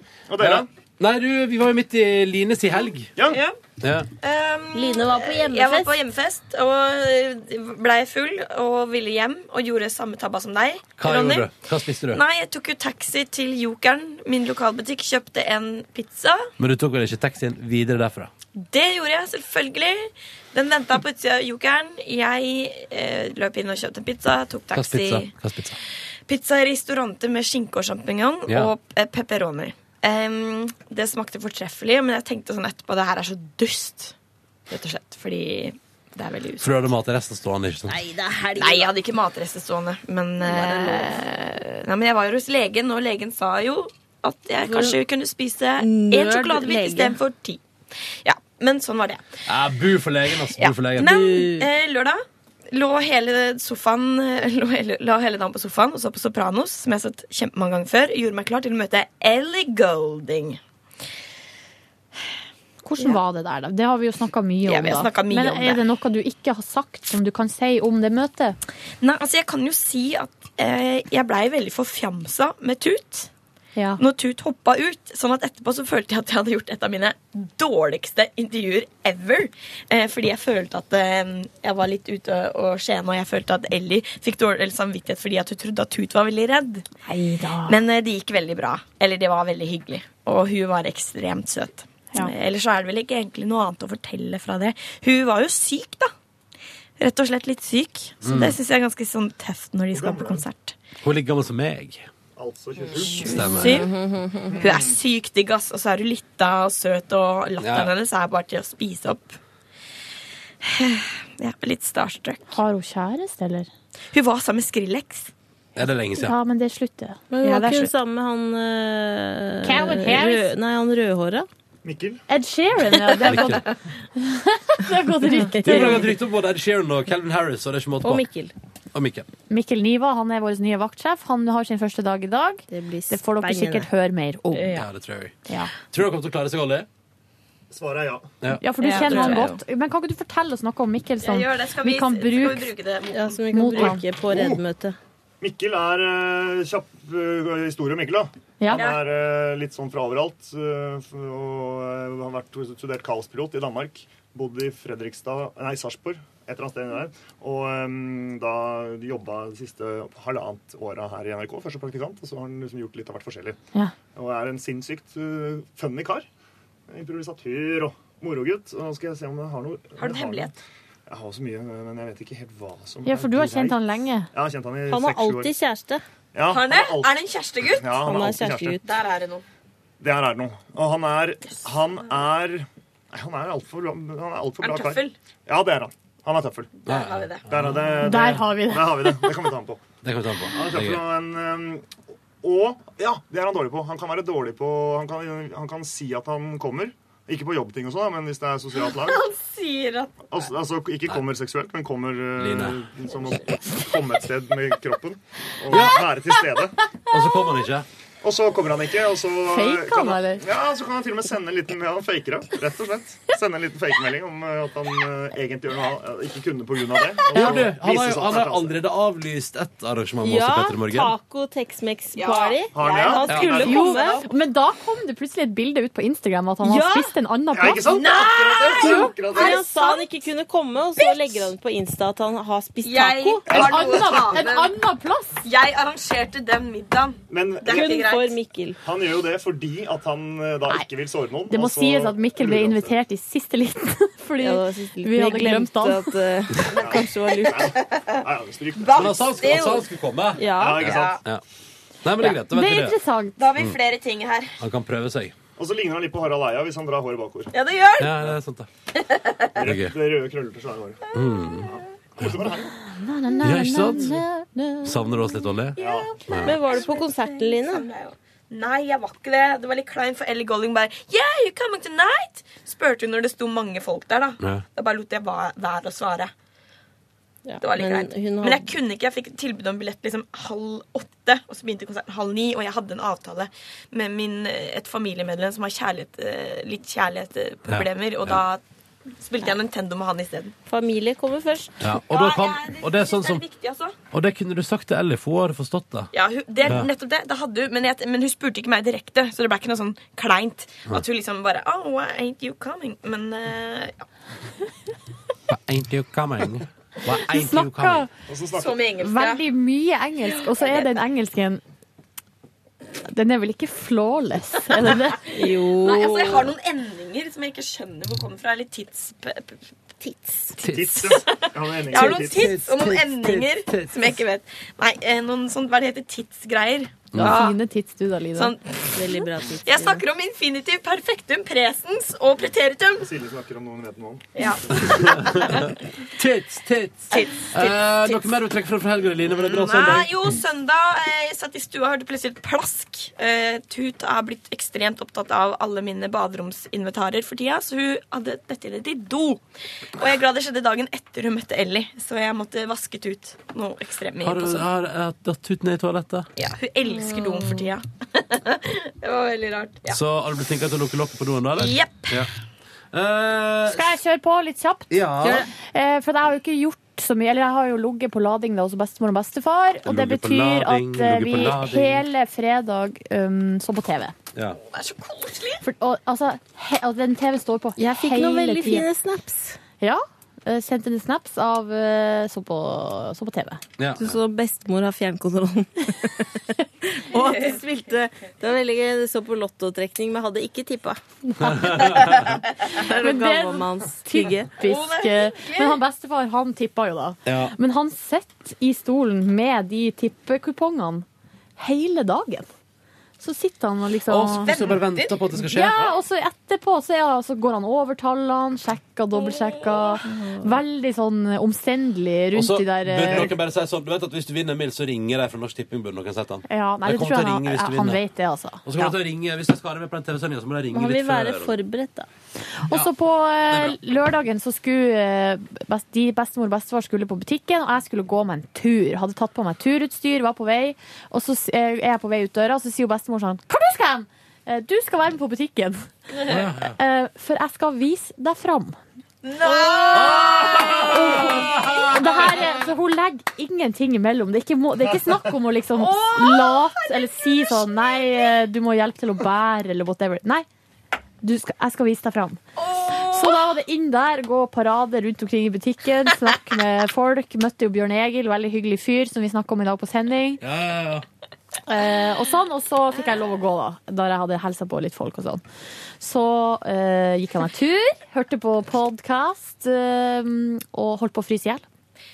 Og dere? Nei, du, vi var jo midt i Lines i helg. Ja. Ja. Line var på hjemmefest. Ehm, Jeg var på hjemmefest og blei full og ville hjem og gjorde samme tabba som deg. Hva Ronny. gjorde du? Hva spiste du? Nei, jeg tok jo taxi til Jokeren, min lokalbutikk, kjøpte en pizza. Men du tok vel ikke taxien videre derfra? Det gjorde jeg, selvfølgelig. Den venta på utsida av Jokeren. Jeg eh, løp inn og kjøpte en pizza, tok Hva slags taxi. pizza? Hva slags pizza? Pizza ristorante med skinke og sjampinjong Ja. og eh, pepperoni. Em, det smakte fortreffelig, men jeg tenkte sånn etterpå det her er så dust. Rett og slett. Fordi det er veldig usunt. Frødemat er resten stående, ikke sant? det er helg. Nei, jeg hadde ikke matrester stående. Men, eh, nei, men jeg var jo hos legen, og legen sa jo at jeg Hvor kanskje kunne spise én nerd sjokoladebit lege. istedenfor ti. Ja, men sånn var det. Ja, bu for legen, altså. Bu for legen. Men eh, lørdag lå hele sofaen lå hele, La hele dagen på sofaen og så på Sopranos, som jeg har sett kjempemange ganger før. Gjorde meg klar til å møte Ellie Golding. Hvordan var det der, da? Det har vi jo snakka mye Ja, om. vi har da. snakket mye Men om er det. det noe du ikke har sagt som du kan si om det møtet? Nei, altså jeg kan jo si at eh, jeg blei veldig forfjamsa med Tut. Ja. Når Tut hoppa ut, sånn at etterpå så følte jeg at jeg hadde gjort et av mine dårligste intervjuer ever. Eh, fordi jeg følte at eh, jeg var litt ute og skjene, og jeg følte at Ellie fikk dårlig samvittighet fordi at hun trodde at Tut var veldig redd. Men eh, det gikk veldig bra. Eller det var veldig hyggelig. Og hun var ekstremt søt. Ja. Eh, Ellers så er det vel ikke egentlig noe annet å fortelle fra det. Hun var jo syk, da. Rett og slett litt syk. Så Mm. det syns jeg er ganske sånn tøft når de skal på konsert. Hun er like gammel som meg. Altså 27. Syv. Stemmer. Hun er sykt digg, ass. Og så er hun lytta og søt, og Ja. latteren hennes er bare til å spise opp. Jeg er litt starstruck. Har hun kjæreste, eller? Hun var sammen med Skrillex. Er det lenge Ja, siden? men det er slutt, det. Men hun Ja, var det er ikke hun slutt. sammen med han eh, Calvin Harris. Rød, nei, han rødhåra? Mikkel? Ed Sheeran, ja. Det har Mikkel. gått, det har gått Det er laget riktig. rykte om både Ed Sheeran og Calvin Harris, og det er ikke måte på. Og Mikkel. Mikkel Niva han er vår nye vaktsjef. Han har sin første dag i dag. Det, får dere spennende. sikkert høre mer om. Ja, det tror jeg. Tror du han kommer til å klare seg, Olli? Svaret er ja. Ja, for du Ja, kjenner tror han jeg godt. Men kan ikke du fortelle oss noe om Mikkel sånn? som Jeg gjør det. Skal vi, vi- kan skal vi bruke, bruke det mot- Ja, som vi kan mot han? bruke på Redd-møtet. Mikkel er eh, kjapp eh, historie om Mikkel, da. Ja. Han er eh, litt sånn fra overalt. eh, f- og eh, har vært studert kaospilot i Danmark. Bodd i Fredrikstad Nei, Sarpsborg. Et eller annet sted inni der. Og eh, da jobba de siste halvannet åra her i NRK, først som praktikant, og så har han liksom gjort litt av hvert forskjellig. Ja. Og er en sinnssykt eh, funny kar. Improvisatør og morogutt. Og nå skal jeg se om jeg har noe Har du en hemmelighet? Jeg har så mye, men jeg vet ikke helt hva som ja, for du har kjent han greit. lenge. Jeg har kjent han i Han har seks sju år. alltid kjæreste. Ja, Har han det? han er alt- Er det en kjærestegutt? Ja, han er Han er alltid kjærestegutt. kjæreste. Der er det noe. Det her er det noe. Og han er Han er nei, Han er altfor han er alt for Er han bra kar. tøffel? Ja, det er han. Han er tøffel. Der har vi det. Der, er det, Der har vi det. Der har vi det. det kan vi ta han på. Det kan vi ta på. Han er Det er tøffel gøy. og en um, Og ja, det er han dårlig på. Han kan være dårlig på Han kan, han kan si at han kommer. Ikke på jobbting og sånn, da, men hvis det er sosialt lag. Han sier at Altså, altså ikke kommer seksuelt, men kommer uh, Line. som å komme et sted med kroppen. Og være til stede. Og så kommer han ikke. Og så kommer han ikke, og så Fake kan han, eller? Ja, så kan han til og med sende en liten ja, Han faker det, rett og slett. Sende en liten fakemelding om eh, at han eh, egentlig gjør noe han eh, ikke kunne på grunn av det. Og Ja, så du, han har viser jo det seg han at har allerede avlyst ett arrangement med oss i Ja, Petter Morgen. taco Tex-Mex-party. Har han det? Han Ja. skulle Jo, komme. men da kom det plutselig et bilde ut på Instagram at han Ja! har spist en annen plass. Nei! Jo. Men han sa han ikke kunne komme, og så legger han på Insta at han har spist taco. plass! Jeg arrangerte den middagen. Men Det er ikke greit. Han gjør jo det fordi at han eh, da ikke vil såre noen. Det må Altså, og så- sies at Mikkel ble invitert i siste liten, fordi Ja, det var siste liten. vi hadde Vi glemt glemte han. at, Kanskje det var lurt. Ja, ja, stryk det. Hva? Men han sa han skulle, han sa han skulle komme. Ja. Ja, ikke sant? Ja. Nei, men det er greit. Da vet vi det. Da har vi Mm. flere ting her. Han kan prøve seg. Og så ligner han litt på Harald Eia hvis han drar håret bakover. Ja, det gjør Ja, det er sant, det. Rødt, Det er gøy. det røde, krøllete, svære håret. Mm. Koselig med det her. Ja, ikke sant? Savner du oss litt, Olli? Ja. Men var du på konserten, Line? Nei, jeg var ikke det. Det var litt kleint, for Ellie Golling bare Yeah, you coming tonight? Spurte hun når det sto mange folk der, da. Ja. Da bare lot jeg va- være å svare. Ja, Det var litt men kleint. hun Men jeg kunne ikke. Jeg fikk tilbud om billett liksom halv åtte, og så begynte konserten halv ni, og jeg hadde en avtale med min, et familiemedlem som har kjærlighet, eh, litt kjærlighetsproblemer, Ja, og ja. da spilte jeg Nintendo med han isteden. Familie kommer først. Ja, og, da kan, og det er sånn som viktig, altså. Og det kunne du sagt til Ellie, for hun hadde forstått det. Ja, hun, det, Ja. nettopp det. det hadde hun, men, jeg, men hun spurte ikke meg direkte, så det ble ikke noe sånn kleint. At hun liksom bare Oh, why ain't you coming? Men eh, ja. Why ain't you coming? Why ain't you coming? Snakka Som i engelsk. ja. veldig mye engelsk, og så er den engelsken Den er vel ikke flawless, er den det? Nei, altså, jeg har noen endinger som jeg ikke skjønner hvor kommer fra. Eller tids... p- p- Tids. Tits, ja. Jeg har noen endinger. Jeg har noen Tits. tids og noen Tits, endinger tits, tits. som jeg ikke vet. Nei, eh, noen sånn Hva er det heter tidsgreier? Du har fine tits, du da, Lida. Sånn. Veldig bra tids. Jeg snakker om infinitiv, perfektum, presens og preteritum. Silje snakker om noen vet noe om. Ja. Tits, tits. Eh, noe mer du trekker fram fra helga, Line? Var det bra Nei, søndag? jo, søndag eh, jeg satt i stua og hørte plutselig et plask. Eh, Tut er blitt ekstremt opptatt av alle mine baderomsinventarer for tida, så hun hadde dette i det i do. Og jeg er glad det skjedde dagen etter hun møtte Ellie, så jeg måtte vaske Tut noe ekstremt mye. Har på du søndag. har jeg datt ut ned i toalettet? Ja, hun elsker doen for tida. det var veldig rart. Ja. Så har du blitt flinkere til å lukke lokket på doen, da? eller? Jepp. Ja. Eh, Skal jeg kjøre på litt kjapt? Ja. Gjør det. Eh, for jeg har jo ikke gjort så mye, eller jeg har jo ligget på lading da, hos bestemor og bestefar. Og det Ligget på lading, betyr at eh, ligget på vi lading. hele fredag um, så på TV. ja. Det er så koselig! For, og, altså, he, og den TV står på hele tiden. Jeg fikk noen veldig fine snaps. Ja. eh, Sendte en snaps av eh, så, på, så på TV. Ja. Du så bestemor har fjernkontrollen. og at de spilte Det var veldig gøy. Du så på lottotrekning, men hadde ikke tippa. Men det er hygge. typisk eh, Men han bestefar, han tippa jo da. Ja. Men han sitter i stolen med de tippekupongene hele dagen. Så sitter han og liksom Å, så plutselig bare venter på at det skal skje. Ja, og så etterpå så, er, han- så går han over tallene, sjekker, dobbeltsjekker. Veldig sånn omstendelig Og rundt så de der burde eh, noen bare si sånn Du vet at hvis du vinner en mil, så ringer de fra Norsk Tipping. Burde noen sett den? ja, Jeg nei, det kommer tror jeg til å han, ringe hvis du han vinner. vet det, altså. Og så kommer de til å ringe Hvis jeg skal være med på den TV-sendinga, så må de ringe Man vil litt før. være forberedt, da. Og så på eh, lørdagen så skulle eh, best, de bestemor og bestefar skulle på butikken, og jeg skulle gå meg en tur. Hadde tatt på meg turutstyr, var på vei, og så s- eh, er jeg på vei ut døra, og så sier jo bestemor sånn Hvor du skal hen? Eh, Du skal være med på butikken. Ja, ja. Eh, For jeg skal vise deg fram. Nei! Det her, er- så hun legger ingenting imellom. Det er ikke, må, det er ikke snakk om å liksom late eller si sånn Nei, eh, du må hjelpe til å bære, eller whatever. Nei, du skal, jeg skal vise deg fram. Så da var det inn der, gå parade rundt omkring i butikken, snakke med folk. Møtte jo Bjørn Egil, veldig hyggelig fyr, som vi snakka om i dag på sending. Ja, ja, ja. Eh, og sånn, og så fikk jeg lov å gå, da, da jeg hadde hilsa på litt folk og sånn. Så eh, gikk jeg meg tur, hørte på podkast eh, og holdt på å fryse i hjel.